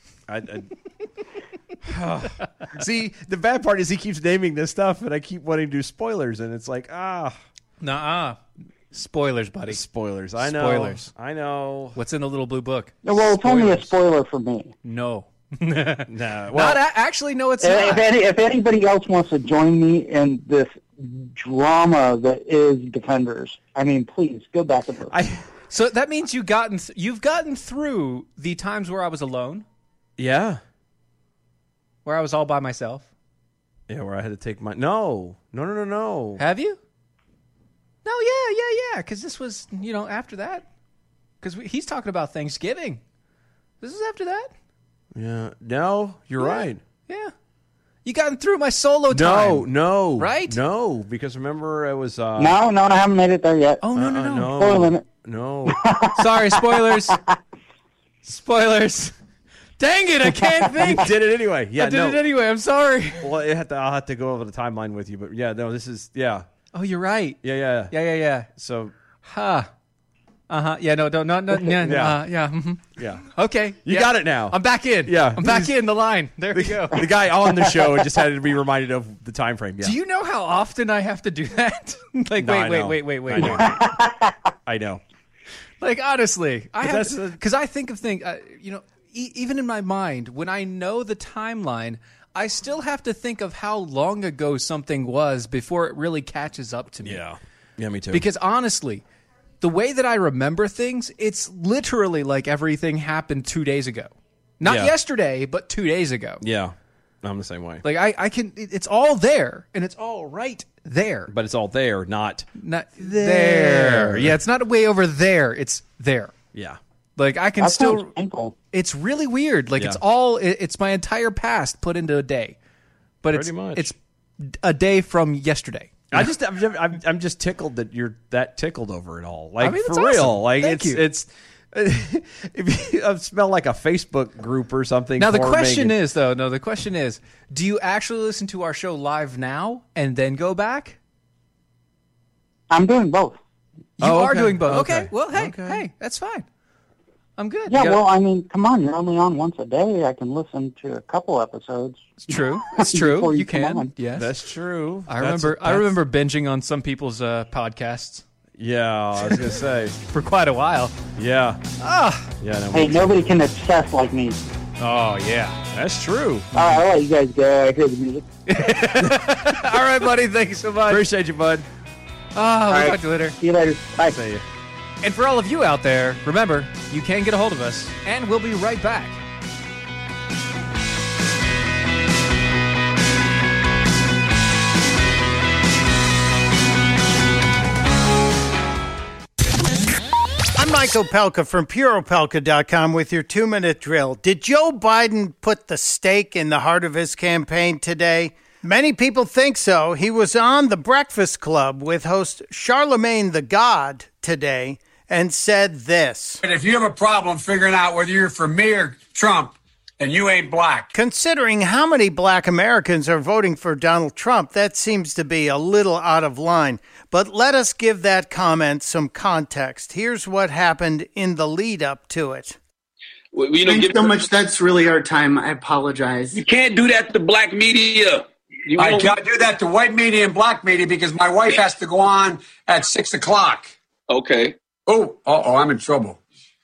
I- See, the bad part is he keeps naming this stuff, and I keep wanting to do spoilers, and it's like, ah, Nah. Spoilers, buddy. spoilers. I know. Spoilers. I know. What's in the little blue book? Well, it's only a Spoilers. spoiler for me. Uh, No. Nah, Not well, a- actually. No, it's If, not. any, if anybody else wants to join me in this drama that is Defenders, I mean, please go back and look. I, So that means you gotten th- you've gotten through the times where I was alone, yeah. where I was all by myself. Yeah, where I had to take my. No. No, no, no, no. Have you? No, yeah, yeah, yeah. Because this was, you know, after that. Because he's talking about Thanksgiving. This is after that. Yeah. No, you're right. Yeah, you gotten through my solo time. No, no. Right? No, because remember it was uh no, no, I haven't made it there yet. Oh no, no, uh, no. Spoiling it. No. Sorry, spoilers. spoilers. Dang it! I can't think. You did it anyway. Yeah, I did no. it anyway. I'm sorry. Well, it had to, I'll have to go over the timeline with you, but yeah, no, this is yeah. Oh, you're right. Yeah, yeah. Yeah, yeah, yeah. So, Huh. Uh huh. Yeah. No. Don't. No. No. Yeah. Yeah. Uh, yeah. mhm. yeah. Okay. You Yeah. got it now. I'm back in. Yeah. I'm back in the line. There we go. the guy on the show just had to be reminded of the time frame. Yeah. Do you know how often I have to do that? like, No, I wait, wait, know. wait, wait, I wait, wait. know. I know. Like, honestly, I have that's a- because I think of things. Uh, you know, e- even in my mind, when I know the timeline, I still have to think of how long ago something was before it really catches up to me. Yeah. Yeah, me too. Because honestly, the way that I remember things, it's literally like everything happened two days ago. Not Yeah. yesterday, but two days ago. yeah, I'm the same way. Like I, I can. it- It's all there, and it's all right there, but it's all there, not not there. Yeah, it's not way over there. It's there. yeah. Like I can That sounds still. painful. It's really weird. Like it's Yeah. all. it- it's my entire past put into a day, but it's Pretty much. it's a day from yesterday. I just I'm, just- I'm I'm just tickled that you're that tickled over it all. Like mean, for that's real. awesome. Like Thank you. it's it's if you I smell like a Facebook group or something. Now the question is though. No, the question is: Do you actually listen to our show live now and then go back? I'm doing both. You Oh, are okay. doing both. Okay. Oh, Okay. Well, hey, Okay. hey, that's fine. I'm good. Yeah, You got- well, I mean, come on, you're only on once a day. I can listen to a couple episodes. it's true. It's true. Before You, you come can. on. Yes. That's true. I That's- remember. I that's- remember binging on some people's uh, podcasts Yeah, I was gonna say. for quite a while. Yeah. Ah. Yeah. No, Hey, nobody can obsess like me. Oh yeah. That's true. All right, I'll let you guys go. I hear the music. All right, buddy. Thank you so much. Appreciate you, bud. Ah, we'll right. talk to you later. See you later. Bye. Say you. And for all of you out there, remember you can get a hold of us, and we'll be right back. I'm Mike Opelka from PureOpelka.com with your two minute drill. Did Joe Biden put the stake in the heart of his campaign today? Many people think so. He was on The Breakfast Club with host Charlemagne the God today and said this And if you have a problem figuring out whether you're for me or Trump, and you ain't black. Considering how many black Americans are voting for Donald Trump, that seems to be a little out of line. But let us give that comment some context. Here's what happened in the lead up to it. Well, you know, Thanks give- so much. That's really our time. I apologize. You can't do that to black media. You I don't- can't do that to white media and black media because my wife has to go on at six o'clock. Okay. Oh, uh oh, I'm in trouble.